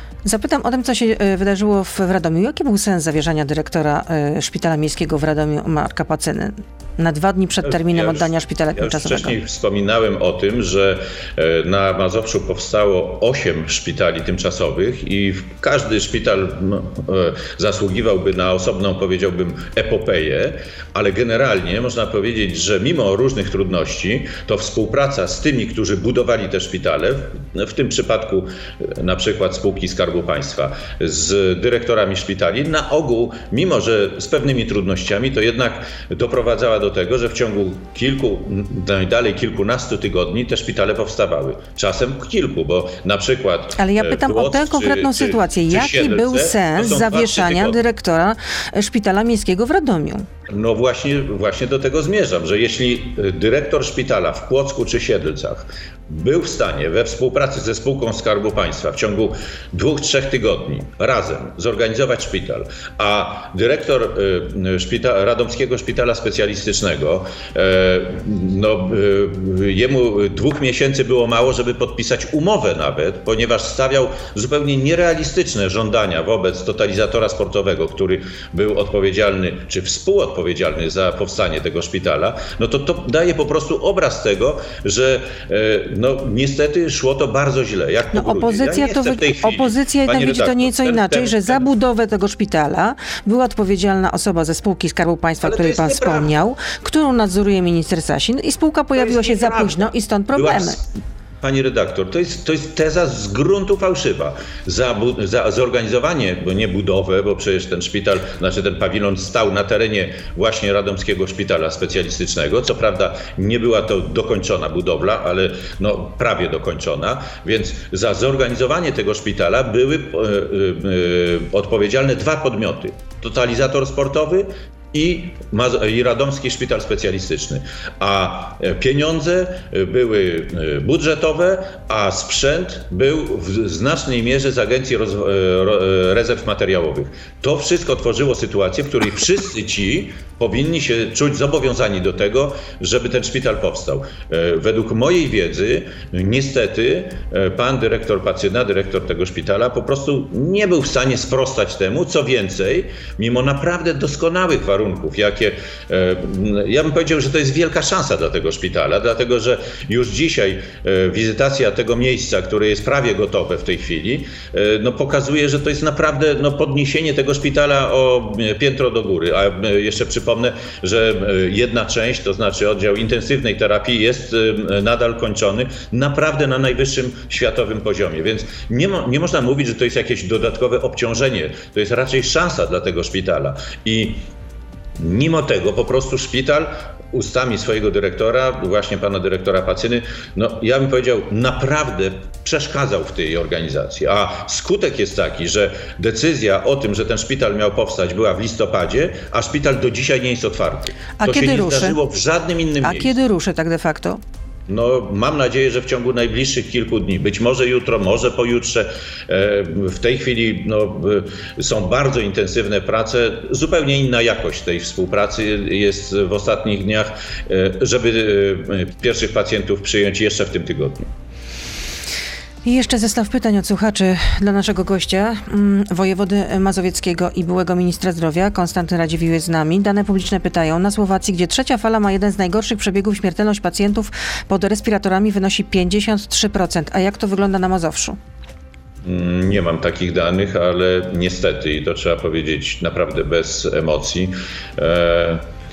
Zapytam o tym, co się e, wydarzyło w Radomiu. Jaki był sens zawierzania dyrektora e, Szpitala Miejskiego w Radomiu Marka Pacyny? Na dwa dni przed terminem ja oddania szpitala tymczasowego. Ja wcześniej wspominałem o tym, że e, na Mazowszu powstało osiem szpitali tymczasowych i każdy szpital e, zasługiwałby na osobną, powiedziałbym, epopeję, ale generalnie można powiedzieć, że mimo różnych trudności, to współpraca z tymi, którzy budowali te szpitale, w tym przypadku e, na przykład spółki Skarbu Państwa, z dyrektorami szpitali, na ogół, mimo że z pewnymi trudnościami, to jednak doprowadzała do tego, że w ciągu kilku, najdalej kilkunastu tygodni te szpitale powstawały. Czasem kilku, bo na przykład. Ale ja e, pytam o tę konkretną czy, sytuację. Czy Jaki Siedlce, był sens zawieszania dyrektora Szpitala Miejskiego w Radomiu? No właśnie, właśnie do tego zmierzam, że jeśli e, dyrektor szpitala w Płocku czy Siedlcach był w stanie we współpracy ze spółką Skarbu Państwa w ciągu dwóch, trzech tygodni razem zorganizować szpital, a dyrektor e, Radomskiego Szpitala Specjalistycznego, e, no, jemu dwóch miesięcy było mało, żeby podpisać umowę nawet, ponieważ stawiał zupełnie nierealistyczne żądania wobec totalizatora sportowego, który był odpowiedzialny, czy współodpowiedzialny odpowiedzialny za powstanie tego szpitala, no to to daje po prostu obraz tego, że e, no niestety szło to bardzo źle. Jak no, opozycja ja to wy... chwili, opozycja jednak widzi to nieco ten, inaczej, ten, że za budowę tego szpitala była odpowiedzialna osoba ze spółki Skarbu Państwa, o której pan nieprawda. wspomniał, którą nadzoruje minister Sasin i spółka pojawiła się nieprawda. za późno i stąd problemy. Była Pani redaktor, to jest, to jest teza z gruntu fałszywa. Za, za zorganizowanie, bo nie budowę, bo przecież ten szpital, znaczy ten pawilon stał na terenie właśnie Radomskiego Szpitala Specjalistycznego. Co prawda nie była to dokończona budowla, ale no, prawie dokończona, więc za zorganizowanie tego szpitala były e, e, e odpowiedzialne dwa podmioty. Totalizator sportowy i, i Radomski Szpital Specjalistyczny. A e, pieniądze e, były e, budżetowe, a sprzęt był w znacznej mierze z Agencji Rezerw Materiałowych. To wszystko tworzyło sytuację, w której wszyscy ci powinni się czuć zobowiązani do tego, żeby ten szpital powstał. Według mojej wiedzy, niestety, pan dyrektor Pacyna, dyrektor tego szpitala, po prostu nie był w stanie sprostać temu. Co więcej, mimo naprawdę doskonałych warunków, warunków, jakie. E, ja bym powiedział, że to jest wielka szansa dla tego szpitala, dlatego że już dzisiaj e, wizytacja tego miejsca, które jest prawie gotowe w tej chwili, e, no pokazuje, że to jest naprawdę no, podniesienie tego szpitala o piętro do góry. A jeszcze przypomnę, że jedna część, to znaczy oddział intensywnej terapii, jest nadal kończony naprawdę na najwyższym światowym poziomie. Więc nie, mo nie można mówić, że to jest jakieś dodatkowe obciążenie. To jest raczej szansa dla tego szpitala. I Mimo tego po prostu szpital ustami swojego dyrektora, właśnie pana dyrektora Pacyny, no ja bym powiedział, naprawdę przeszkadzał w tej organizacji. A skutek jest taki, że decyzja o tym, że ten szpital miał powstać, była w listopadzie, a szpital do dzisiaj nie jest otwarty. A to kiedy się nie ruszy? zdarzyło w żadnym innym a miejscu. A kiedy ruszy tak de facto? No, mam nadzieję, że w ciągu najbliższych kilku dni, być może jutro, może pojutrze. E, w tej chwili no, e, są bardzo intensywne prace. Zupełnie inna jakość tej współpracy jest w ostatnich dniach, e, żeby pierwszych pacjentów przyjąć jeszcze w tym tygodniu. I jeszcze zestaw pytań od słuchaczy dla naszego gościa, mm, wojewody mazowieckiego i byłego ministra zdrowia. Konstanty Radziwiłł jest z nami. Dane publiczne pytają. Na Słowacji, gdzie trzecia fala ma jeden z najgorszych przebiegów, śmiertelność pacjentów pod respiratorami wynosi 53%. A jak to wygląda na Mazowszu? Mm, nie mam takich danych, ale niestety, i to trzeba powiedzieć naprawdę bez emocji, e,